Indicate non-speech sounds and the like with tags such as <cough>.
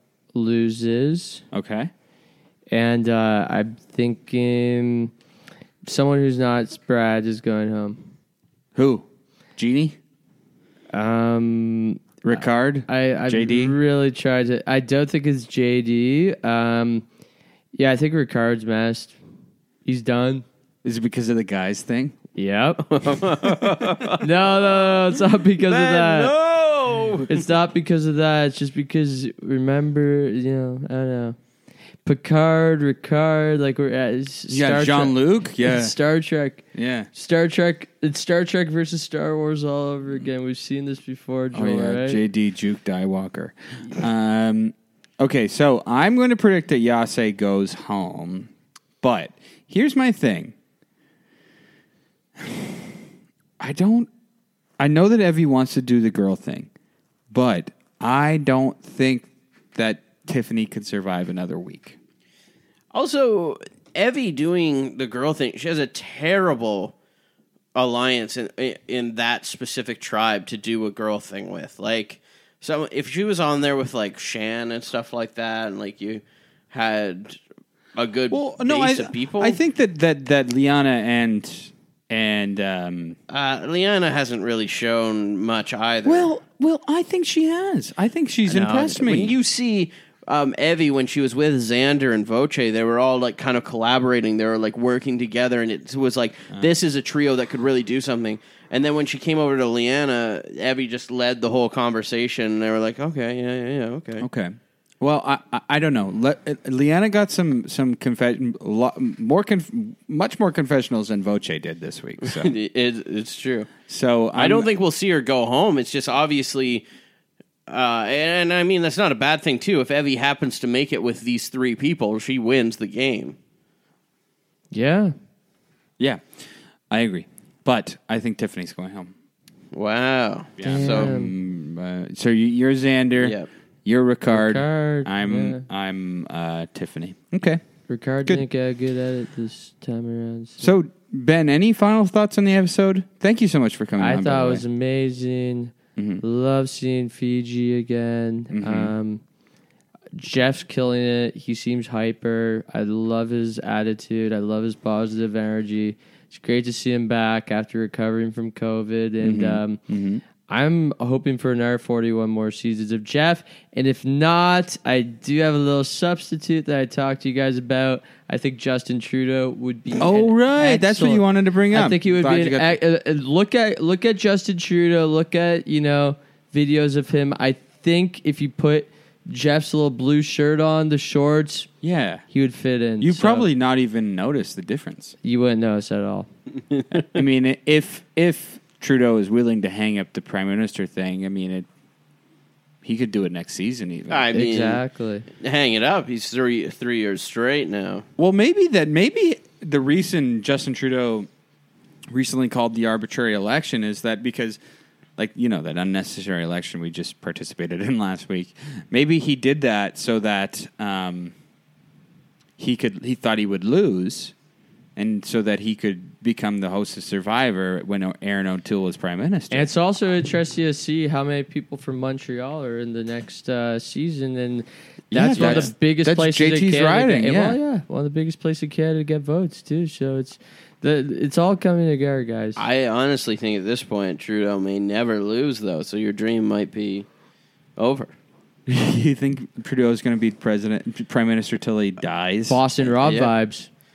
loses, Okay. and uh, I'm thinking someone who's not Brad is going home. Who? Genie? Um, Ricard? I I JD? really tried to. I don't think it's JD. Um, yeah, I think Ricard's messed. He's done. Is it because of the guys thing? <laughs> Yep. <laughs> no, no, no, it's not because of that. no! it's not because of that. It's just because remember, you know, I don't know. Picard, Ricard, like we're at it's Yeah, Star <laughs> Jean Trek. Luc. Yeah. It's Star Trek. yeah. Star Trek. It's Star Trek versus Star Wars all over again. We've seen this before, Oh, Joel. yeah. right? JD Juke Die Walker. Um, okay, so I'm going to predict that Yase goes home. But here's my thing. I don't. I know that Evie wants to do the girl thing, but I don't think that Tiffany could survive another week. Also, Evie doing the girl thing, she has a terrible alliance in in that specific tribe to do a girl thing with. Like, so if she was on there with like Shan and stuff like that, and like you had a good Well, no, base I, of people, I think that that that Liana and and um, uh, Liana hasn't really shown much either. well, well, I think she has. I think she's No, impressed me. When you see um, Evie when she was with Xander and Voce, they were all like kind of collaborating. They were like working together, and it was like Uh. this is a trio that could really do something. And then when she came over to Leanna, Evie just led the whole conversation, and they were like, "Okay, yeah, yeah, yeah, okay." Okay. Well, I, I, I don't know. Le, uh, Leanna got some some confession, lo, more conf, much more confessionals than Voce did this week. So, <laughs> It, it's true. so I don't I'm- think we'll see her go home. It's just obviously, uh, and I mean that's not a bad thing too. If Evie happens to make it with these three people, she wins the game. Yeah. Yeah, I agree. But I think Tiffany's going home. Wow. So Damn. Uh, so you, you're Xander. Yep. You're Ricard. Ricard, I'm yeah. I'm uh, Tiffany. Okay. Ricard Good. didn't get good at it this time around. so- So Ben, any final thoughts on the episode? Thank you so much for coming. I on, by thought the it way. Mm-hmm. was amazing. Love seeing Fiji again. Um, Jeff's killing it. He seems hyper. I love his attitude. I love his positive energy. It's great to see him back after recovering from COVID. And Mm-hmm. um, I'm hoping for another 41 more seasons of Jeff. And if not, I do have a little substitute that I talked to you guys about. I think Justin Trudeau would be. Oh, an right. That's what you excellent- wanted to bring I up. think it would Thought be you an got- ex- uh, uh, look at look at Justin Trudeau. Look at you know videos of him. I think if you put Jeff's little blue shirt on, the shorts, Yeah. he would fit in. You So probably not even noticed the difference. you wouldn't notice at all. I mean, if if Trudeau is willing to hang up the prime minister thing, I mean, it he could do it next season even. I mean, exactly. hang it up. He's three three years straight now. Well, maybe that maybe the reason Justin Trudeau recently called the arbitrary election is that because like you know that unnecessary election we just participated in <laughs> last week. Maybe he did that so that um, he could he thought he would lose and so that he could become the host of Survivor when Aaron O'Toole was prime minister. And it's also interesting to see how many people from Montreal are in the next uh, season, and Yeah, that's one of that's- the biggest that's places. in JT's Canada riding, get- yeah. well, yeah, one of the biggest places in Canada to get votes too. So it's the it's all coming together, guys. I honestly think at this point Trudeau may never lose though, so your dream might be over. <laughs> you think Trudeau is going to be president, prime minister till he dies? Boston Rob Yeah. vibes.